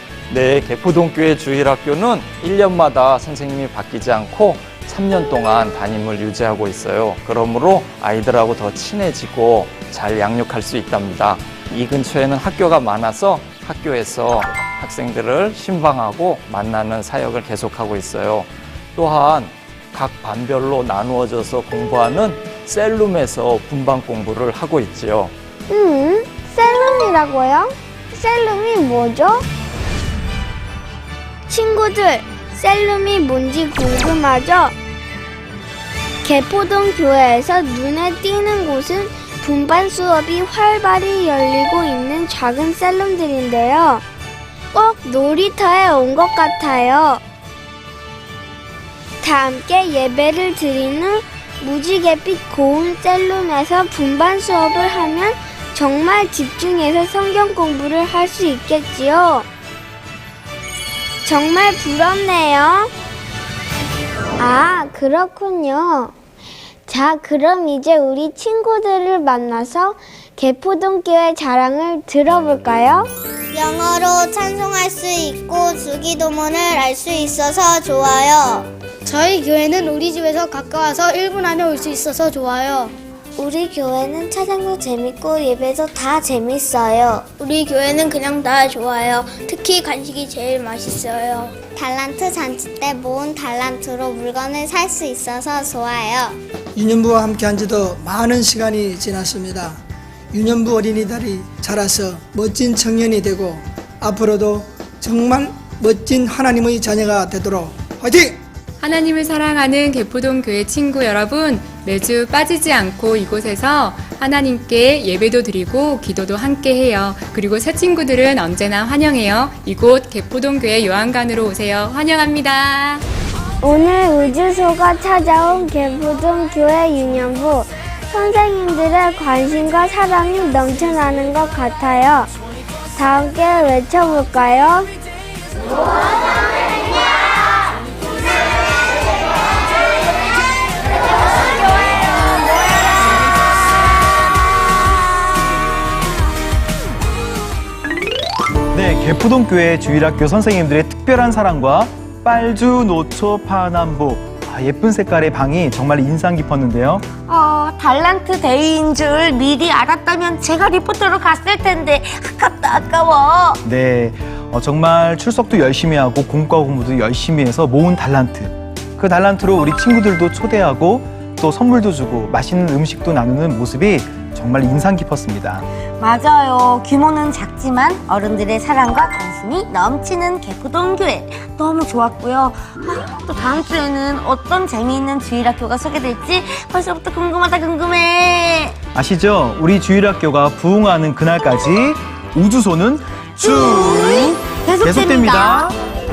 네, 개포동교회 주일학교는 1년마다 선생님이 바뀌지 않고 3년 동안 담임을 유지하고 있어요. 그러므로 아이들하고 더 친해지고 잘 양육할 수 있답니다. 이 근처에는 학교가 많아서 학교에서 학생들을 신방하고 만나는 사역을 계속하고 있어요. 또한 각 반별로 나누어져서 공부하는 셀룸에서 분반 공부를 하고 있지요. 음, 셀룸이라고요? 셀룸이 뭐죠? 친구들, 셀룸이 뭔지 궁금하죠? 개포동 교회에서 눈에 띄는 곳은 분반 수업이 활발히 열리고 있는 작은 셀룸들인데요. 꼭 놀이터에 온 것 같아요. 다 함께 예배를 드린 후 무지갯빛 고운 셀룸에서 분반 수업을 하면 정말 집중해서 성경 공부를 할 수 있겠지요. 정말 부럽네요. 아, 그렇군요. 자, 그럼 이제 우리 친구들을 만나서 개포동교회 자랑을 들어볼까요? 영어로 찬송할 수 있고 주기도문을 알 수 있어서 좋아요. 저희 교회는 우리 집에서 가까워서 1분 안에 올 수 있어서 좋아요. 우리 교회는 찬양도 재밌고 예배도 다 재밌어요. 우리 교회는 그냥 다 좋아요. 특히 간식이 제일 맛있어요. 달란트 잔치 때 모은 달란트로 물건을 살 수 있어서 좋아요. 유년부와 함께 한 지도 많은 시간이 지났습니다. 유년부 어린이들이 자라서 멋진 청년이 되고 앞으로도 정말 멋진 하나님의 자녀가 되도록 화이팅! 하나님을 사랑하는 개포동 교회 친구 여러분, 매주 빠지지 않고 이곳에서 하나님께 예배도 드리고 기도도 함께 해요. 그리고 새 친구들은 언제나 환영해요. 이곳 개포동 교회 요한관으로 오세요. 환영합니다. 오늘 우주소가 찾아온 개포동 교회 유년부 선생님들의 관심과 사랑이 넘쳐나는 것 같아요. 다 함께 외쳐볼까요? 네, 개포동교회 주일학교 선생님들의 특별한 사랑과 빨주, 노초, 파남보 아, 예쁜 색깔의 방이 정말 인상 깊었는데요. 어, 달란트 데이인 줄 미리 알았다면 제가 리포터로 갔을 텐데 아깝다 아까워. 네, 어, 정말 출석도 열심히 하고 공과 공부도 열심히 해서 모은 달란트. 그 달란트로 우리 친구들도 초대하고 또 선물도 주고 맛있는 음식도 나누는 모습이 정말 인상 깊었습니다. 맞아요. 규모는 작지만 어른들의 사랑과 관심이 넘치는 개포동 교회 너무 좋았고요. 아, 또 다음 주에는 어떤 재미있는 주일학교가 소개될지 벌써부터 궁금하다 궁금해. 아시죠? 우리 주일학교가 부흥하는 그날까지 우주소는 쭉 계속됩니다. 계속됩니다.